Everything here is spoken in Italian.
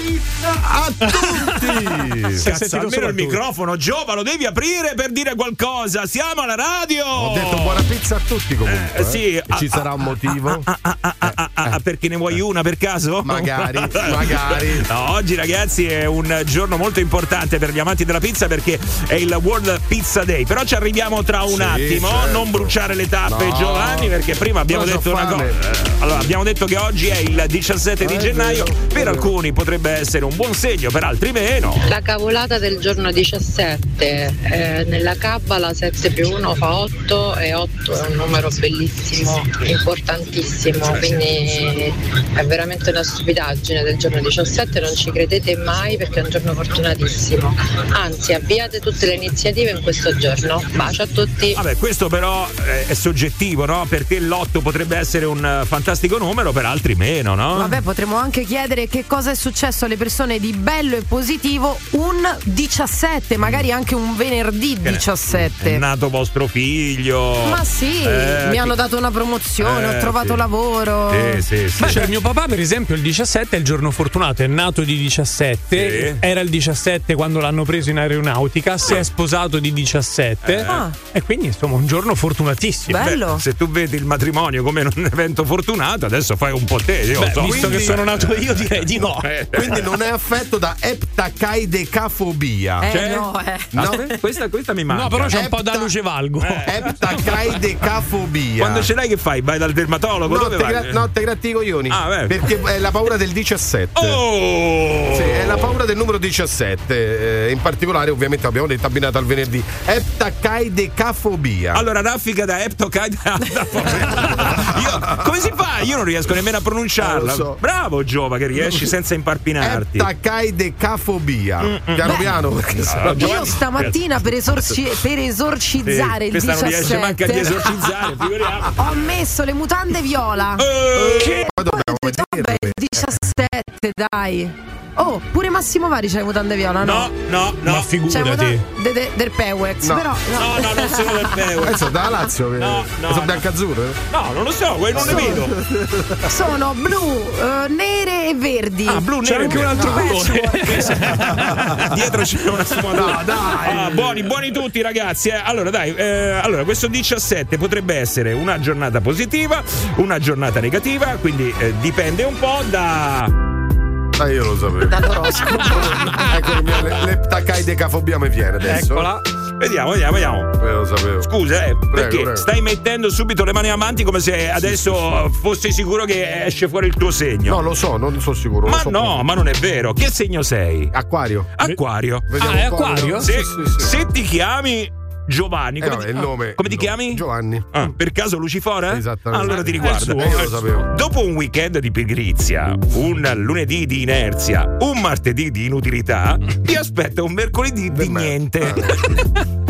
Si è Cazzo, sentito almeno solo il tu. microfono, Giova, lo devi aprire per dire qualcosa. Siamo alla radio! Ho detto buona pizza a tutti comunque. Eh, sì, eh. ah, Ci ah, sarà un motivo? Ah, ah, ah, perché ne vuoi una per caso? Magari, magari. No, oggi ragazzi è un giorno molto importante per gli amanti della pizza perché è il World Pizza Day. Però ci arriviamo tra un Sì, attimo, certo. non bruciare le tappe No. Giovanni perché prima abbiamo Però c'ho detto una cosa. fame. Allora, abbiamo detto che oggi è il 17 di Eh, è gennaio, vero, è per vero. alcuni potrebbe essere un buon segno, per altri meno. La cavolata del giorno 17, eh, nella Cabala 7 più 1 fa 8 e 8 è un numero bellissimo, importantissimo, quindi è veramente una stupidaggine del giorno 17, non ci credete mai perché è un giorno fortunatissimo, anzi avviate tutte le iniziative in questo giorno, bacio a tutti! Vabbè, questo però eh, è soggettivo, no? Perché l'8 potrebbe essere un eh, fantastico numero, per altri meno, no? Vabbè, potremmo anche chiedere che cosa è successo alle persone di bello e positivo un 17, magari anche un venerdì ne- 17. È nato vostro figlio. Ma sì, Eh, mi che- hanno dato una promozione, Eh, ho trovato sì. lavoro. Sì, sì, sì. Beh, cioè, mio papà, per esempio, il 17 è il giorno fortunato, è nato di 17, Sì. era il 17 quando l'hanno preso in aeronautica, si è sposato di 17 Eh. Ah. Eh. e quindi insomma un giorno fortunatissimo. Beh, Bello. se tu vedi il matrimonio come un evento fortunato, adesso fai un po' te. Io Beh, so. visto Quindi- che sono nato io direi di no. Eh, Quindi non è affetto da eptacaidecafobia. eh cioè- no, eh. aspetta, questa, questa mi manca. No, però c'è un po' Epta- da luce valgo. Eptacaidecafobia. Quando ce l'hai che fai? Vai dal dermatologo? No, Dove te vai? gra- no, te gratti i coglioni. Ah, beh. perché è la paura del 17. Oh! Sì, è la paura del numero 17. eh, in particolare, ovviamente, abbiamo detto abbinata al venerdì. Eptacaidecafobia. Allora, raffica da Eptocaid. Io- come si fa? Io non riesco nemmeno a pronunciarla. Eh, lo so. Bravo, Giova, che riesci senza imparpinarti. Eptacaidecafobia. Piano piano, perché sennò- Io stamattina per, esorci- per Sì, esorcizzare il questa 17 non riesce manca di esorcizzare, figuriamo. ho messo le mutande viola. Che? Poi dobbiamo Vabbè, vederle. 17, dai. Oh, pure Massimo Vari c'ha le mutande viola, no? No, no, no. Ma C'è una figurati. de- de- del Pewex, No. però No, no, non sono del Pewe. Eh, sono da Lazio, che- No, no, sono no. biancazzurre. No, non lo so, quello non ne vedo. Eh, sono blu, eh, nere e verdi. Ah, blu C'era anche un altro colore. Dietro c'è una sfumatura. No, dai. Ah, buoni, buoni tutti, ragazzi. eh. Allora, dai, eh, allora, questo 17 potrebbe essere una giornata positiva, una giornata negativa, quindi eh, dipende un po' da. Ah, io lo sapevo. Dall'oroscopo. ecco, il mio- le- l'eptacaidecafobia mi viene Ecco adesso. Eccola. Vediamo, vediamo, vediamo. Io lo sapevo. Scusa, eh, perché prego. stai mettendo subito le mani avanti come se adesso fossi sicuro che esce fuori il tuo segno. No, lo so, non sono sicuro. lo ma so no, proprio. ma non è vero. Che segno sei? Acquario. Acquario. Vediamo Ah, è un po'. Acquario? Se, Sì, sì, sì. se ti chiami Giovanni, Eh, come, no, ti, è il ah, nome. come ti il nome. chiami? Giovanni. Ah, per caso Lucifora? Esattamente. Allora ti Eh, riguarda. eh, io lo sapevo. Dopo un weekend di pigrizia, un lunedì di inerzia, un martedì di inutilità, ti aspetta un mercoledì di me- niente. eh.